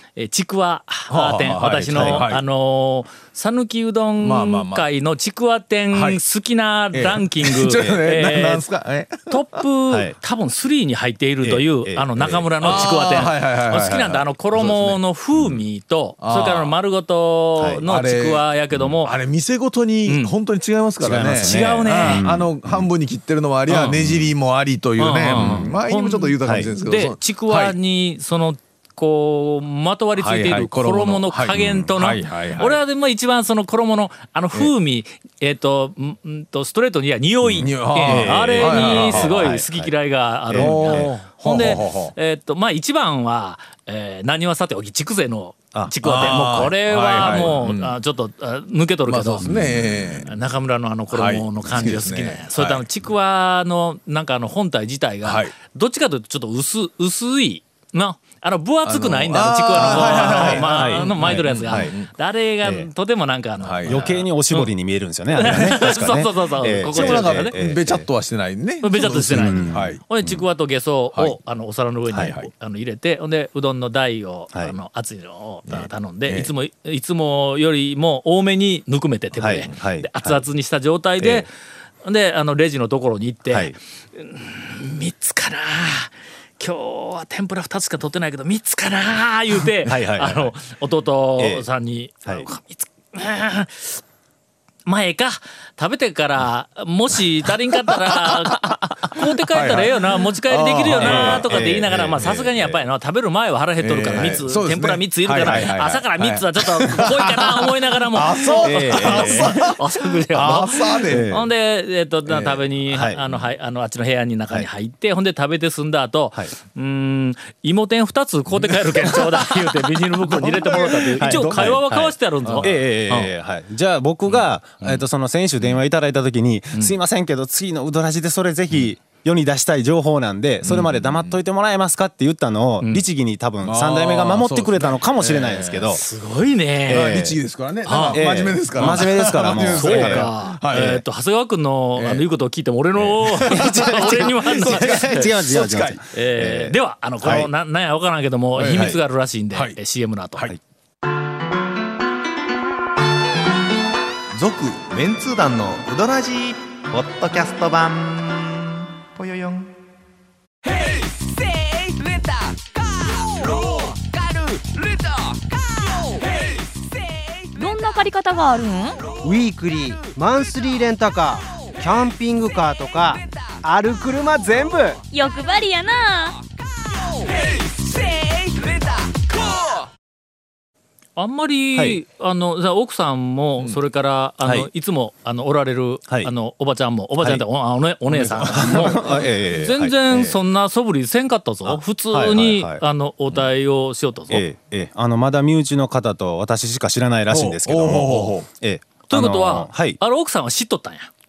えーちくわあー店、はあはあはい私の、はいはいあのー讃岐うどまあまあんまあ界のちくわ店はい好きなランキング、 ちょっとね、なえーなんすか。えトップ、はい多分3に入っているという、ええええあの中村のちくわ店、あーはいはいはいはいはい好きなんだあの衣の風味とそ,、れんからあの丸ごとのちくわやけども、あれ店ごとに本当に違いますからね。違います違うね。うんあの半分に切ってるのもありゃ、ねじりもありというね、うんうん前にもちょっと言うたかもしれないですけど、そでうちくわはいにそのこうまとわりついていはいはるい衣の衣の加減とのはいはいはいはい俺はでも一番その衣のあの風味えっとんんとストレートには匂いうんええあーあれにすごいはいはいはい好き嫌いがあるんええだほんほうでほうほうえっとまあ一番はえー何はさておき筑前のあちくわ店あーもうこれはもはいうはいあちょっとあ抜けとるまけあそどうですねええ。中村のあの衣の感じが好きなんや、はい好きですねそれとあのはいちくわのなんかあの本体自体が、はいどっちかというとちょっと薄薄いなあの分厚くないんだああののちくわあーのこうはあいはいはいのあの巻いてるやつが、はいあれがええとてもなんかあの、はい余計におしぼりに見えるんですよね、あれはね確かね そうそうそうそうええここでもなんかねええべちゃっとはしてないね。べちゃっとしてないうんはい。ほんでちくわとげそを、はいあのお皿の上に、はいはいあの入れてほんでうどんの台を、はいあの熱いのをあ頼んで、ええいつもいつもよりも多めにぬくめて手で,、はいはいで熱々にした状態で、えほんであのレジのところに行って、はい3つかな今日は天ぷら2つしか取ってないけど3つかな言うて はいはいはいあの弟さんに「ええはい三つあー前か食べてからもし足りんかった ら買うて帰ったらええよな持ち帰りできるよあなー」とかって言いながえらえまあさすがにやっぱりな食べる前は腹減っとるからええ3そうつですね天ぷら3ついるかはいはいはいらはい朝から3つはちょっと濃いかな思いながらも朝ええ 朝食やろ朝で。ほんで、えっと、食べに、はいあの、はい、あの、あっちの部屋に中に入って、ほんで食べて済んだ後、はいうーん、芋天二つ買うて帰るけんちょうだい言うて、ビニール袋に入れてもらったっていう、はい一応会話は交わしてあるんぞ。ええええええはい、じゃあ僕が、えっとその先週電話いただいた時に「すいませんけど次のウドラジでそれぜひ世に出したい情報なんでそれまで黙っといてもらえますか?」って言ったのを、律儀に多分3代目が守ってくれたのかもしれないですけど。すごいまあね。律儀ですからね。あなんか真面目ですから。ええ真面目ですからもう真そう面目ですからか。はいえっと、長谷川君の、あえの、え言うことを聞いても、俺の、 俺には反応しない。違う違う違う違う近いえーでは、あの、この、はいななんやわからんけども、はい秘密があるらしいんで、はいえ CM の後。はい続メンツー団のウドラジーポッドキャスト版ぽよよんどんな借り方があるんウィークリーマンスリーレンタカーキャンピングカーとかある車全部欲張りやなあんまり、はいあのさ奥さんも、それからあの、はいい、つもあのおられる、はいあのおばちゃんもおばちゃんって、おあおねお姉さんもあええええ全はい然そんな素振りせんかったぞ、普通に、はいはいはいあの応対をしよったぞ、ええええあのまだ身内の方と私しか知らないらしいんですけどおうおうおうおもう、ええということは、あのはいあれ奥さんは知っとったんや